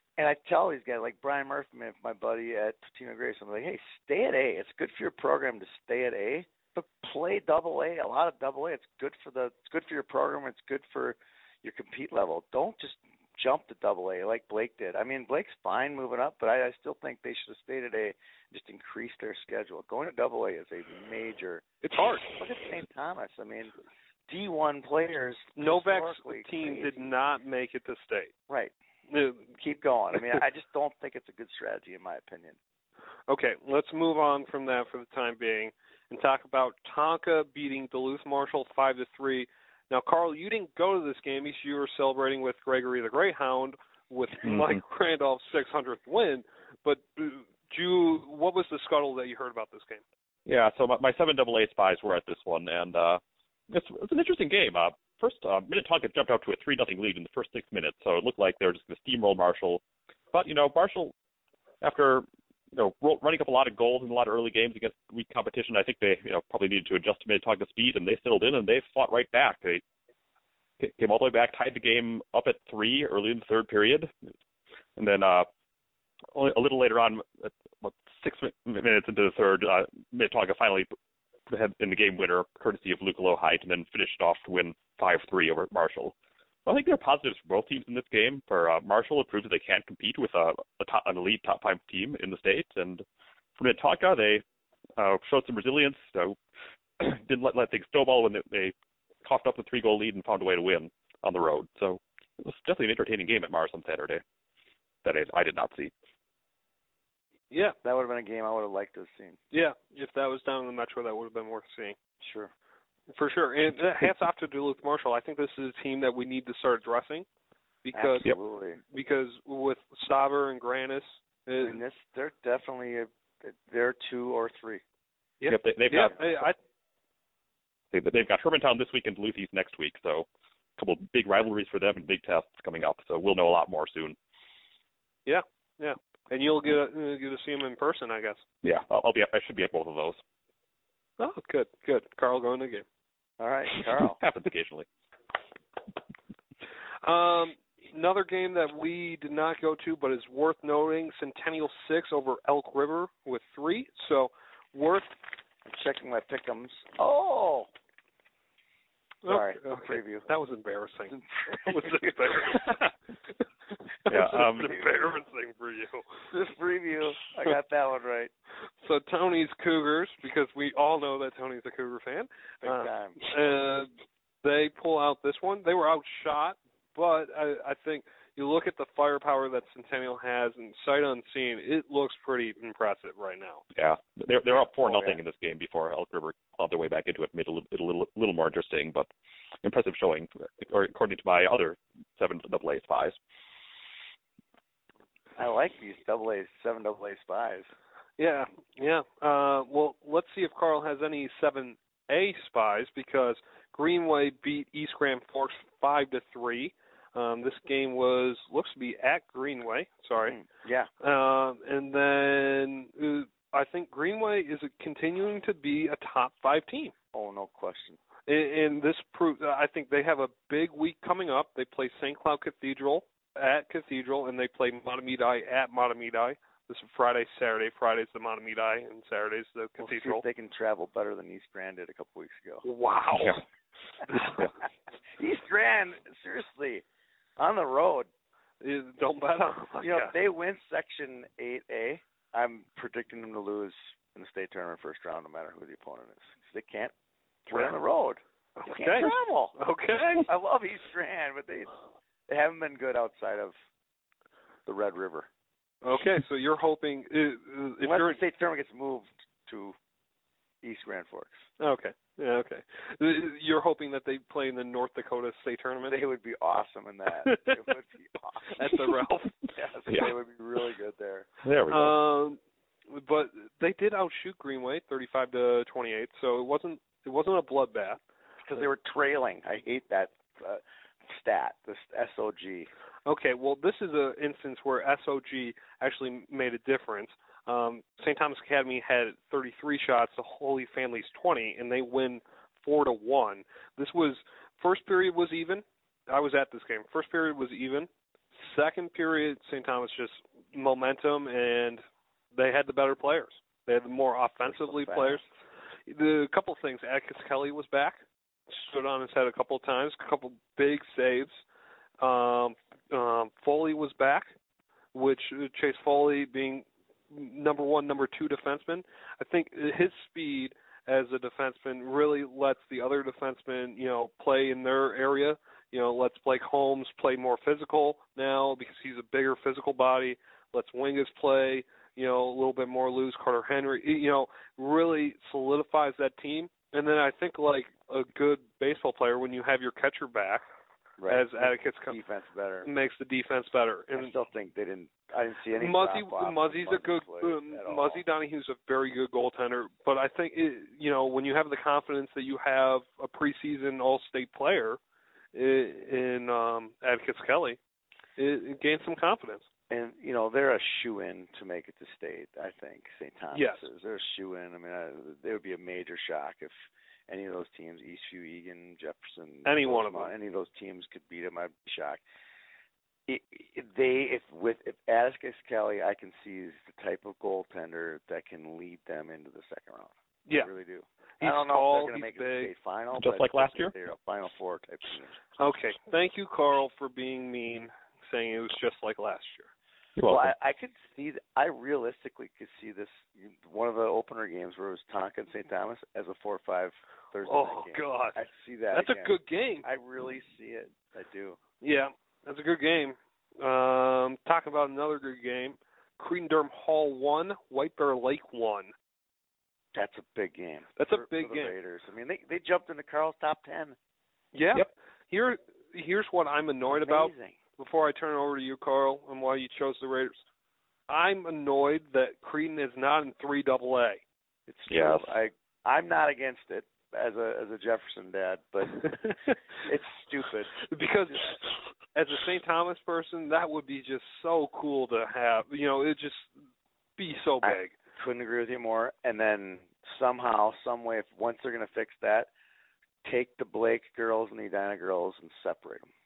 And I tell these guys, like Brian Murphy, man, my buddy at Patino Grace, I'm like, hey, stay at A. It's good for your program to stay at A, but play double A, a lot of double A. It's good for the, it's good for your program. It's good for your compete level. Don't just jump to double A like Blake did. I mean, Blake's fine moving up, but I, I still think they should have stayed at A, just increased their schedule. Going to double A is a major. It's hard. Look at St. Thomas. I mean, D1 players. Novak's historically team crazy. did not make it to state. Right. Uh, Keep going. I mean, I just don't think it's a good strategy, in my opinion. Okay, let's move on from that for the time being and talk about Tonka beating Duluth Marshall five to three. Now, Carl, you didn't go to this game. You- You were celebrating with Gregory the Greyhound with Mhm. Mike Randolph's 600th win. But uh, do you, what was the scuttle that you heard about this game? Yeah, so my, my seven double A spies were at this one, and uh, it's, it's an interesting game. Uh, first, uh, Minnetonka jumped out to a three nothing lead in the first six minutes, so it looked like they were just going to steamroll Marshall. But you know, Marshall, after you know ro- running up a lot of goals in a lot of early games against weak competition, I think they you know probably needed to adjust to Minnetonka's speed, and they settled in and they fought right back. They ca- came all the way back, tied the game up at three early in the third period, and then uh, only a little later on, at about six mi- minutes into the third, uh, Minnetonka finally put ahead in the game winner, courtesy of Luke Lohite, and then finished off to win 5-3 over Marshall. So I think there are positives for both teams in this game. For uh, Marshall, it proves that they can compete with a, a top, an elite top five team in the state, and for Minnetonka, they uh, showed some resilience. So didn't let, let things snowball when they, they coughed up the three goal lead and found a way to win on the road. So it was definitely an entertaining game at Mars on Saturday that I, I did not see. Yeah, That would have been a game I would have liked to have seen. yeah. If that was down in the Metro, that would have been worth seeing. Sure. For sure. And uh, hats off to Duluth Marshall. I think this is a team that we need to start addressing because Absolutely. because with Sauber and Granis, uh, I mean, this they're definitely a, they're two or three. Yeah. Yep, they, they've yeah, got I, I they, they've got Hermantown this week and Duluth East next week. So a couple big rivalries for them and big tests coming up. So we'll know a lot more soon. Yeah, yeah, and you'll get uh, get to see him in person, I guess. Yeah, I'll, I'll be I should be at both of those. Oh, good, good. Carl going to the game. All right, Carl. happens occasionally. Um, another game that we did not go to, but is worth noting: Centennial six over Elk River with three. So worth. I'm checking my pickums. Oh, sorry. oh, okay. Preview. That was embarrassing. That was embarrassing. that Yeah, was um, embarrassing for you. this preview, I got that one right. So Tony's Cougars, because we all know that Tony's a Cougar fan. Big Uh, time. uh, they pull out this one. They were outshot, but I, I think you look at the firepower that Centennial has, and sight unseen, it looks pretty impressive right now. Yeah, they're they're up four Oh, yeah. nothing in this game before Elk River clawed their way back into it, made it a little, it a little, little more interesting, but impressive showing, or according to my other seven double A spies. I like these double A, seven double A spies. Yeah, yeah. Uh, well, let's see if Carl has any seven A spies because Greenway beat East Grand Forks five to three. Um, this game was looks to be at Greenway. Sorry. Hmm, Yeah. Um, and then uh, I think Greenway is continuing to be a top five team. Oh, no question. And, and this proves, I think they have a big week coming up. They play St. Cloud Cathedral at Cathedral, and they play Matamidi at Matamidi. This is Friday, Saturday. Friday's the Matamidi, and Saturday's the We'll see Cathedral. if they can travel better than East Grand did a couple weeks ago. wow. Yeah. East Grand, seriously, on the road. Uh, Don't bet on them. you know, Yeah. if they win Section 8A, I'm predicting them to lose in the state tournament first round, no matter who the opponent is. 'Cause they can't win on the road. We Okay. can't travel. Okay. I love East Strand, but they they haven't been good outside of the Red River. Okay. So you're hoping i- i- if Unless you're the state tournament gets moved to East Grand Forks, okay, yeah, okay, I- you're hoping that they play in the North Dakota state tournament. they would be awesome in that. It would be awesome. That's a Ralph. yes, Yeah. they would be really good there. There we Uh, go. Um, but they did outshoot Greenway 35 to 28, so it wasn't it wasn't a bloodbath. Because they were trailing. I hate that uh, stat. This SOG. Okay, well this is an instance where SOG actually made a difference. Um, St. Thomas Academy had 33 shots, the Holy Family's 20, and they win four to one. This was first period was even. I was at this game. First period was even. Second period, St. Thomas just momentum, and they had the better players. They had the more offensively fast. players. The a couple things. Atticus Kelly was back, stood on his head a couple of times, a couple big saves. Um, um, Foley was back, which uh, Chase Foley being number one, number two defenseman. I think his speed as a defenseman really lets the other defensemen, you know, play in their area. You know, lets Blake Holmes play more physical now because he's a bigger physical body. Let's Wingus play, you know, a little bit more loose. Carter Henry, you know, really solidifies that team. And then I think like a good baseball player, when you have your catcher back, Right. as Atticus comes, defense better. makes the defense better. I And still think they didn't. I didn't see any. Muzzy, drop-off in Muzzy's a good Muzzy's play um, at all. Muzzy Donahue's a very good goaltender, but I think it, you know when you have the confidence that you have a preseason All-State player i- in um, Atticus Kelly, it, it gains some confidence. and you know they're a shoe in to make it to state. I think St. Thomas Yes. is. They're a shoe in. I mean, I, it would be a major shock if any of those teams, Eastview, Egan, Jefferson, Any one of Rosemont, them. any of those teams could beat them. I'd be shocked. It, it, they, if with if Atticus Kelly, I can see is the type of goaltender that can lead them into the second round. Yeah, I really do. he's I don't know tall, if they're going to he's make it to big. state final, but Just like last year? They're a final four type team. Okay, thank you, Carl, for being mean, saying it was just like last year. You're Well, welcome. I, I could see. th- I realistically could see this one of the opener games where it was Tonka and St. Thomas as a four-five Thursday Oh night game. God, I see that. that's again. a good game. I really see it. I do. Yeah, that's a good game. Um, talking about another good game, Creedendurham Hall one, White Bear Lake one. That's a big game. That's a for- big for the game. Raiders. I mean, they they jumped into Carl's top ten. Yeah. Yep. Here, here's what I'm annoyed about. Amazing. Before I turn it over to you, Carl, and why you chose the Raiders, I'm annoyed that Creedon is not in three double A. It's true. Yes. I I'm not against it as a as a Jefferson dad, but it's stupid. because as a St. Thomas person, that would be just so cool to have. You know, it just be so I- big. couldn't agree with you more. And then somehow, some way, if once they're going to fix that, take the Blake girls and the Edina girls and separate